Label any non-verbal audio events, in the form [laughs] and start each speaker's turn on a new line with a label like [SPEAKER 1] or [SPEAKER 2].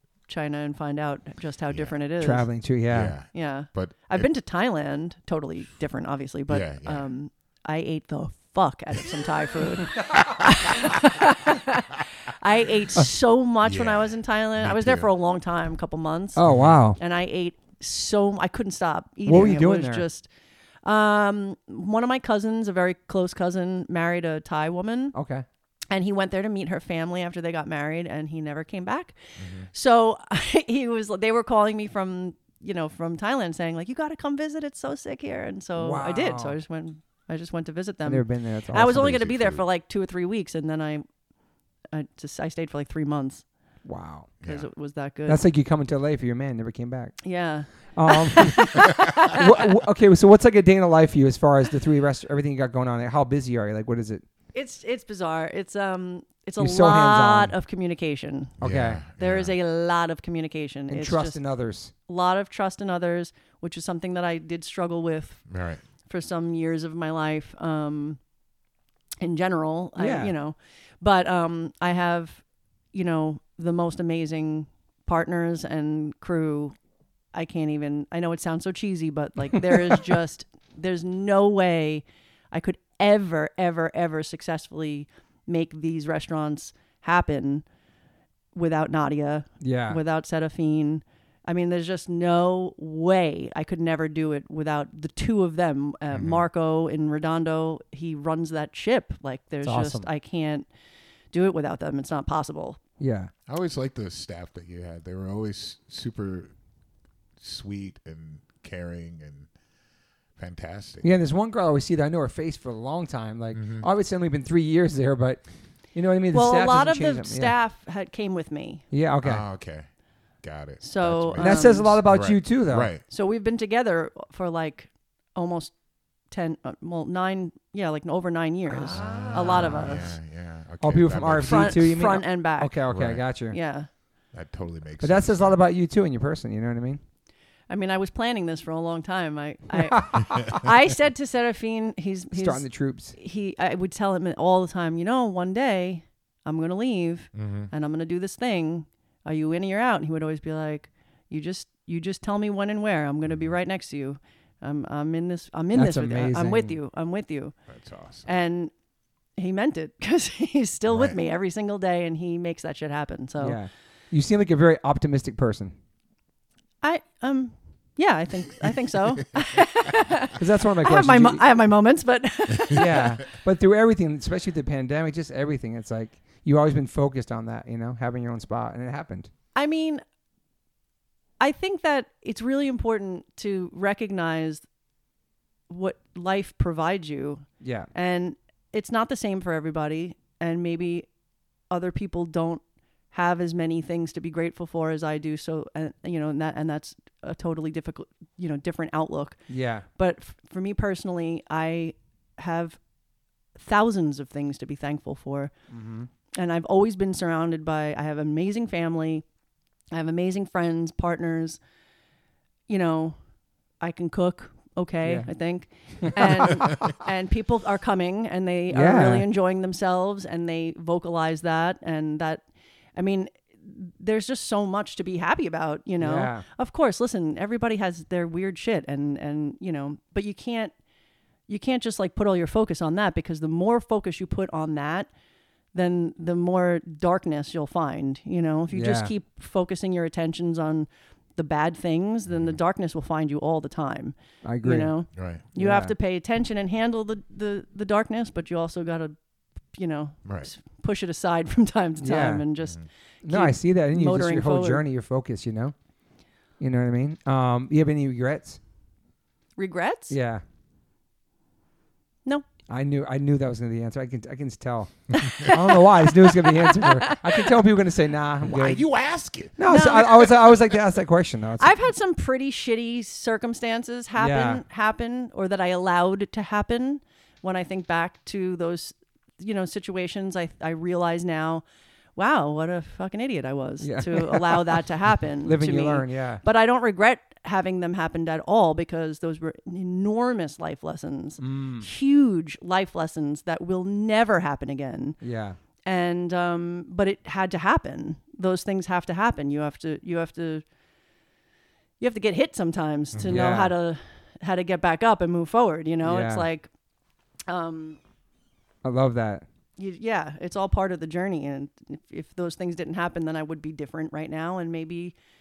[SPEAKER 1] China and find out just how
[SPEAKER 2] Yeah.
[SPEAKER 1] different it is.
[SPEAKER 3] Traveling too, yeah.
[SPEAKER 2] Yeah.
[SPEAKER 1] Yeah,
[SPEAKER 2] But
[SPEAKER 1] I've
[SPEAKER 2] it-
[SPEAKER 1] been to Thailand. Totally different, obviously, but
[SPEAKER 2] Yeah, yeah.
[SPEAKER 1] um, I ate the fuck out of some
[SPEAKER 2] [laughs]
[SPEAKER 1] Thai food. I ate so much when I
[SPEAKER 2] Yeah,
[SPEAKER 1] was in Thailand.
[SPEAKER 2] me
[SPEAKER 1] I was there
[SPEAKER 2] too.
[SPEAKER 1] for a long time, a couple months.
[SPEAKER 3] Oh wow.
[SPEAKER 1] and I ate so I couldn't stop eating.
[SPEAKER 3] were you
[SPEAKER 1] it
[SPEAKER 3] doing
[SPEAKER 1] was
[SPEAKER 3] there?
[SPEAKER 1] Just um, one of my cousins, a very close cousin, married a Thai woman,
[SPEAKER 3] Okay.
[SPEAKER 1] and he went there to meet her family after they got married, and he never came back.
[SPEAKER 2] mm-hmm,
[SPEAKER 1] So [laughs] he was. They were calling me from you know from Thailand saying like you got to come visit. It's so sick here, and so I did. So
[SPEAKER 3] Wow.
[SPEAKER 1] I just went. I just went to visit
[SPEAKER 3] I've
[SPEAKER 1] them.
[SPEAKER 3] never been there. That's
[SPEAKER 1] And I was
[SPEAKER 3] awesome.
[SPEAKER 1] only going to
[SPEAKER 2] Crazy
[SPEAKER 1] be there
[SPEAKER 2] food.
[SPEAKER 1] for like two or three weeks, and then I, I just I stayed for like three months
[SPEAKER 3] wow.
[SPEAKER 1] because
[SPEAKER 2] Yeah.
[SPEAKER 1] it was that good.
[SPEAKER 3] That's like you coming to LA for your man, never came back.
[SPEAKER 1] yeah.
[SPEAKER 3] Um, [laughs] wha- wha- okay, so what's like a day in the life for you as far as the three rest, everything you got going on? How busy are you? Like, what is it?
[SPEAKER 1] It's it's bizarre. It's um it's a
[SPEAKER 3] You're so
[SPEAKER 1] lot
[SPEAKER 3] hands-on.
[SPEAKER 1] of communication.
[SPEAKER 3] Okay.
[SPEAKER 2] yeah,
[SPEAKER 1] There is
[SPEAKER 2] yeah.
[SPEAKER 1] a lot of communication.
[SPEAKER 3] And
[SPEAKER 1] it's
[SPEAKER 3] trust
[SPEAKER 1] just
[SPEAKER 3] in others.
[SPEAKER 1] a lot of trust in others, which is something that I did struggle with
[SPEAKER 2] Right.
[SPEAKER 1] for some years of my life. Um in general,
[SPEAKER 3] Yeah.
[SPEAKER 1] I, you know, but um I have you know the most amazing partners and crew. I can't even I know it sounds so cheesy, but like there is just there's no way I could ever, ever, ever successfully make these restaurants happen without Nadia,
[SPEAKER 3] Yeah.
[SPEAKER 1] without Setafine. I mean, there's just no way I could never do it without the two of them. Uh,
[SPEAKER 3] Mm-hmm.
[SPEAKER 1] Marco in Redondo, he runs that ship. Like, there's
[SPEAKER 3] That's
[SPEAKER 1] just,
[SPEAKER 3] awesome.
[SPEAKER 1] I can't do it without them. It's not possible.
[SPEAKER 3] yeah.
[SPEAKER 2] I always liked the staff that you had. They were always super sweet and caring and fantastic.
[SPEAKER 3] Yeah, and there's one girl I always see that I know her face for a long time. Like
[SPEAKER 2] Mm-hmm.
[SPEAKER 3] obviously, it's only been three years there, but you know what I mean. The
[SPEAKER 1] well, a
[SPEAKER 3] staff
[SPEAKER 1] lot of
[SPEAKER 3] doesn't
[SPEAKER 1] the
[SPEAKER 3] change them. Yeah.
[SPEAKER 1] staff had, came with me.
[SPEAKER 3] Yeah. Okay.
[SPEAKER 2] Ah, okay. Got it.
[SPEAKER 1] So,
[SPEAKER 3] and
[SPEAKER 2] That's right.
[SPEAKER 3] that
[SPEAKER 1] um,
[SPEAKER 3] says a lot about
[SPEAKER 2] Right.
[SPEAKER 3] you too, though.
[SPEAKER 2] Right.
[SPEAKER 1] So we've been together for like almost 10, uh, well, nine, yeah, like over nine years. Ah. a lot of us.
[SPEAKER 2] Yeah, yeah. Okay,
[SPEAKER 3] All people
[SPEAKER 2] that
[SPEAKER 3] from
[SPEAKER 2] makes-
[SPEAKER 3] RFD
[SPEAKER 1] Front,
[SPEAKER 3] too. Ah, You mean
[SPEAKER 1] front and back.
[SPEAKER 3] Okay. Okay. I
[SPEAKER 2] Right.
[SPEAKER 3] got you.
[SPEAKER 1] Yeah.
[SPEAKER 2] That totally makes
[SPEAKER 3] But that
[SPEAKER 2] sense.
[SPEAKER 3] says a lot about you too and your person. You know what I mean?
[SPEAKER 1] I mean, I was planning this for a long
[SPEAKER 3] [laughs]
[SPEAKER 1] time. I I, I said to Seraphine, he's, he's
[SPEAKER 3] Starting the troops.
[SPEAKER 1] he. I would tell him all the time, you know, one day I'm gonna leave
[SPEAKER 2] Mm-hmm.
[SPEAKER 1] and I'm gonna do this thing. Are you in or you're out? And he would always be like, you just you just tell me when and where. I'm gonna be right next to you. I'm I'm in this. I'm in
[SPEAKER 3] That's
[SPEAKER 1] this with you. I'm with
[SPEAKER 3] amazing.
[SPEAKER 1] you. I'm with you.
[SPEAKER 2] That's awesome.
[SPEAKER 1] And he meant it [laughs] because he's still with
[SPEAKER 2] Right.
[SPEAKER 1] me every single day, and he makes that shit happen. So
[SPEAKER 3] Yeah. You seem like a very optimistic person.
[SPEAKER 1] I um yeah, I think I
[SPEAKER 3] [laughs]
[SPEAKER 1] think so.
[SPEAKER 3] Because that's one of my
[SPEAKER 1] I have
[SPEAKER 3] questions.
[SPEAKER 1] my mo-
[SPEAKER 3] You-
[SPEAKER 1] I have my moments, but [laughs]
[SPEAKER 2] [laughs]
[SPEAKER 3] yeah. But through everything, especially the pandemic, just everything, it's like you've always been focused on that. You know, having your own spot, and it happened.
[SPEAKER 1] I mean, I think that it's really important to recognize what life provides you,
[SPEAKER 3] Yeah.
[SPEAKER 1] and it's not the same for everybody, and maybe other people don't have as many things to be grateful for as I do. So, and you know, and that and that's a totally difficult, you know, different outlook.
[SPEAKER 3] Yeah.
[SPEAKER 1] But f- for me personally, I have thousands of things to be thankful for.
[SPEAKER 3] Mm-hmm.
[SPEAKER 1] And I've always been surrounded by, I have amazing family, I have amazing friends, partners. You know, I can cook okay,
[SPEAKER 3] Yeah. [laughs]
[SPEAKER 1] I think. And, and people are coming and they
[SPEAKER 3] Yeah.
[SPEAKER 1] are really enjoying themselves and they vocalize that. And that, I mean, there's just so much to be happy about, you know.
[SPEAKER 3] Yeah.
[SPEAKER 1] Of course, listen, everybody has their weird shit and and you know, but you can't you can't just like put all your focus on that because the more focus you put on that, then the more darkness you'll find, you know. If you just
[SPEAKER 3] Yeah.
[SPEAKER 1] keep focusing your attentions on the bad things, then the darkness will find you all the time.
[SPEAKER 3] I Mm-hmm. agree.
[SPEAKER 1] You know,
[SPEAKER 2] Right.
[SPEAKER 1] you
[SPEAKER 3] Yeah.
[SPEAKER 1] have to pay attention and handle the the the darkness, but you also got to you know,
[SPEAKER 2] Right. Mm-hmm.
[SPEAKER 1] s- push it aside [laughs] from time to time
[SPEAKER 3] Yeah. Mm.
[SPEAKER 1] and just
[SPEAKER 3] No,
[SPEAKER 1] keep
[SPEAKER 3] I see that. And you just
[SPEAKER 1] motoring
[SPEAKER 3] your whole
[SPEAKER 1] forward.
[SPEAKER 3] journey, your focus, you know? You know what I mean? Um, you have any regrets?
[SPEAKER 1] regrets?
[SPEAKER 3] Yeah.
[SPEAKER 1] No.
[SPEAKER 3] I knew I knew that was gonna be the answer. I can I can tell. [laughs] I don't know why. I just knew it was gonna be the answer. For her. I can tell people are gonna say, nah, I'm
[SPEAKER 2] Why
[SPEAKER 3] good.
[SPEAKER 2] you asking?
[SPEAKER 3] no, so I, I was I was like to ask that question though. It's like-
[SPEAKER 1] I've had some pretty shitty circumstances happen
[SPEAKER 3] Yeah.
[SPEAKER 1] happen or that I allowed to happen when I think back to those you know situations I I realize now wow what a fucking idiot I was
[SPEAKER 3] Yeah.
[SPEAKER 1] to allow that
[SPEAKER 3] [laughs]
[SPEAKER 1] to happen
[SPEAKER 3] Live and
[SPEAKER 1] to
[SPEAKER 3] you
[SPEAKER 1] me.
[SPEAKER 3] learn, yeah.
[SPEAKER 1] But I don't regret having them happened at all because those were enormous life lessons.
[SPEAKER 3] Mm.
[SPEAKER 1] Huge life lessons that will never happen again
[SPEAKER 3] yeah.
[SPEAKER 1] and um, but it had to happen. Those things have to happen. You have to you have to you have to get hit sometimes to know
[SPEAKER 3] Mm, Yeah.
[SPEAKER 1] how to how to get back up and move forward. You know,
[SPEAKER 3] Yeah.
[SPEAKER 1] it's like um,
[SPEAKER 3] I love that.
[SPEAKER 1] you, yeah, it's all part of the journey. And if, if those things didn't happen, then I would be different right now, and maybe